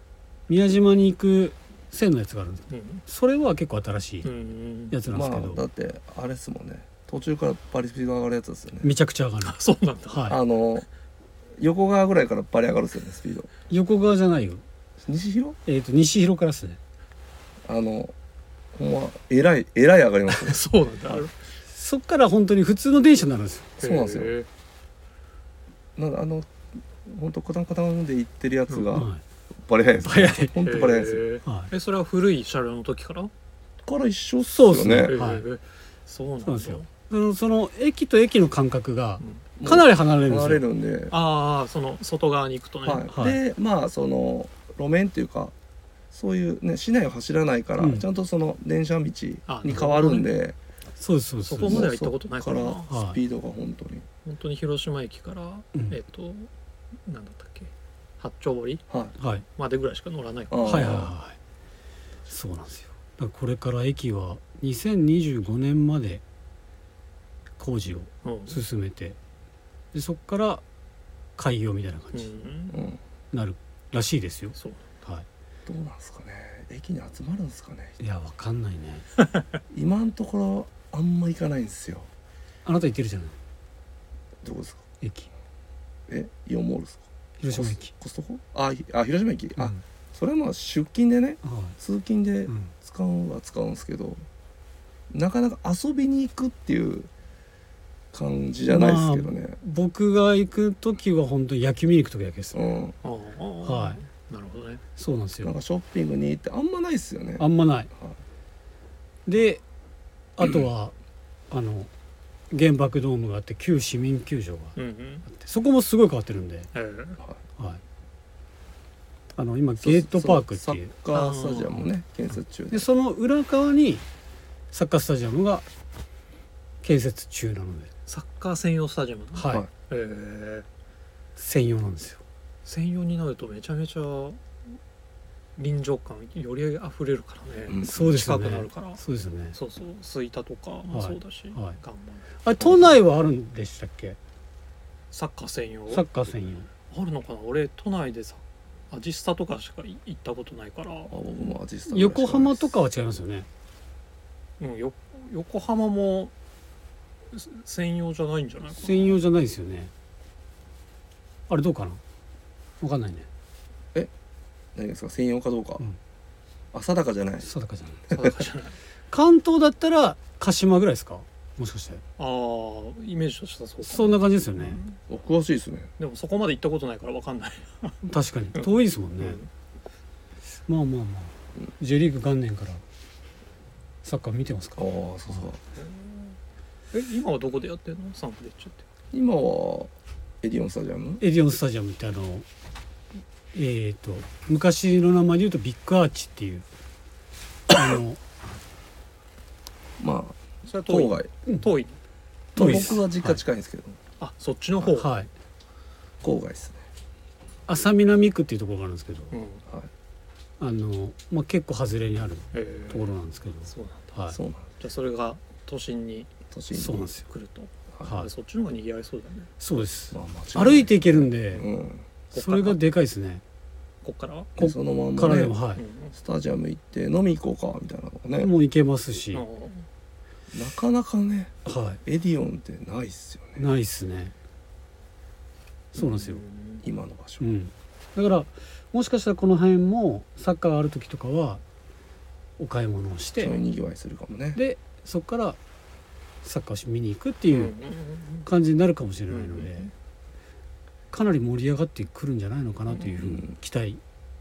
宮島に行く線のやつがあるんですうんそれは結構新しいうんやつなんでますけあど、だってあれっすもんね途中からパリスピード上がるやつですよねめちゃくちゃ上がるあそうなんだ、はあの横側ぐらいからバリ上がるっすよねスピードい横側じゃないよ西広えっ、と西広からですねあのほんまえらいえらい上がります ねそうなんだ。そっから本当に普通の電車になるんですよそうなんですよよ。なんかあの本当カタンカタンで行ってるやつがはバレないですバレない本当バレないですよへーい、はい、えそれは古い車両の時から、から一緒っすそうよっすねねへーはいそうなそうなんんでですすよよそのその駅と駅の間隔がもうかなり離れるんですよ離れるんでああその外側に行くとね、はい、はいでまあその路面っていうかそういうね市内を走らないから、うんちゃんとその電車道あに変わるんでそうですそうですそそこうまでですは行ったことないからなそっからスピードが本当に本当に広島駅から、んえっ、となんだったっけ八丁堀はい、はいまでぐらいしか乗らないかあらーはいはいはいそうなんですよだからこれから駅は2025年まで工事をうん進めてでそこから開業みたいな感うじにんうんなるらしいですよ、そうはどうなんですかね駅に集まるんですかねいいやわかんないね今のところあんま行かないんですよあなた行ってるじゃないどこですか駅えイオンモールですか広島駅コスコストコあひあ広島駅、うあんそれはまあ出勤でねは通勤いでうん使うは使うんですけどなかなか遊びに行くっていう感じじゃないですけどね、僕が行く時は本当に野球見に行く時だけです、うんあーはなるほどねそうなんですなんよかショッピングに行ってあんまないですよねあんまないはいであとは、あの原爆ドームがあって旧市民球場がうんうんあってそこもすごい変わってるんで、えーはい、あの今ゲートパークっていうそうそうサッカースタジアムもね建設中ででその裏側にサッカースタジアムが建設中なので、サッカー専用スタジアムなのはいはいえー専用なんですよ専用になるとめちゃめちゃ臨場感より溢れるからね、うんそうですよね近くなるからそうですよねそうそう吹田とかもそうだし、はいはい看板あれ都内はあるんでしたっけサッカー専用サッカー専用あるのかな俺都内でさアジスタとかしか行ったことないから、あ僕もアジスタ横浜とかは違いますよねうん、よ横浜もせ専用じゃないんじゃないかな専用じゃないですよねあれどうかなわかんないね何ですか専用かどうか、うんあ定かじゃない定かじゃない定かじゃない関東だったら鹿島ぐらいですかもしかしてああイメージとしてはそうかそんな感じですよねうんお詳しいですねでもそこまで行ったことないからわかんない、確かに遠いですもんね、まあまあまあ J リーグ元年からサッカー見てますあかあそうそうえ今はどこでやってんのサンフレッチェって今はエディオンスタジアムエディオンスタジアムってあのえっ、と昔の名前で言うとビッグアーチっていうあのまあそれは郊遠い外遠い遠いです僕は実家近いんですけど、あそっちの方、はい郊外ですね浅南区っていうところがあるんですけどうんへはい、あの、まあ、結構外れにあるえところなんですけど、そうなんだはい、そうなんでじゃあそれが都心にすそ都うなんで心にすよ来ると、はいそっちの方が賑わいそうだねそうですまあ間違な歩いていけるんでうんそれがでかいですねこっからは、こでそのまんかま、らねでも、はうんいスタジアム行って飲み行こうかみたいなのがね、もう行けますし、あはーなかなかねいエディオンってないっすよねないっすねそうなんですよ今の場所、うんだからもしかしたらこの辺もサッカーがある時とかはお買い物をしそういうてにぎわいするかもねでそこからサッカーをし見に行くっていううん感じになるかもしれないのでうんかなり盛り上がってくるんじゃないのかなというふうに期待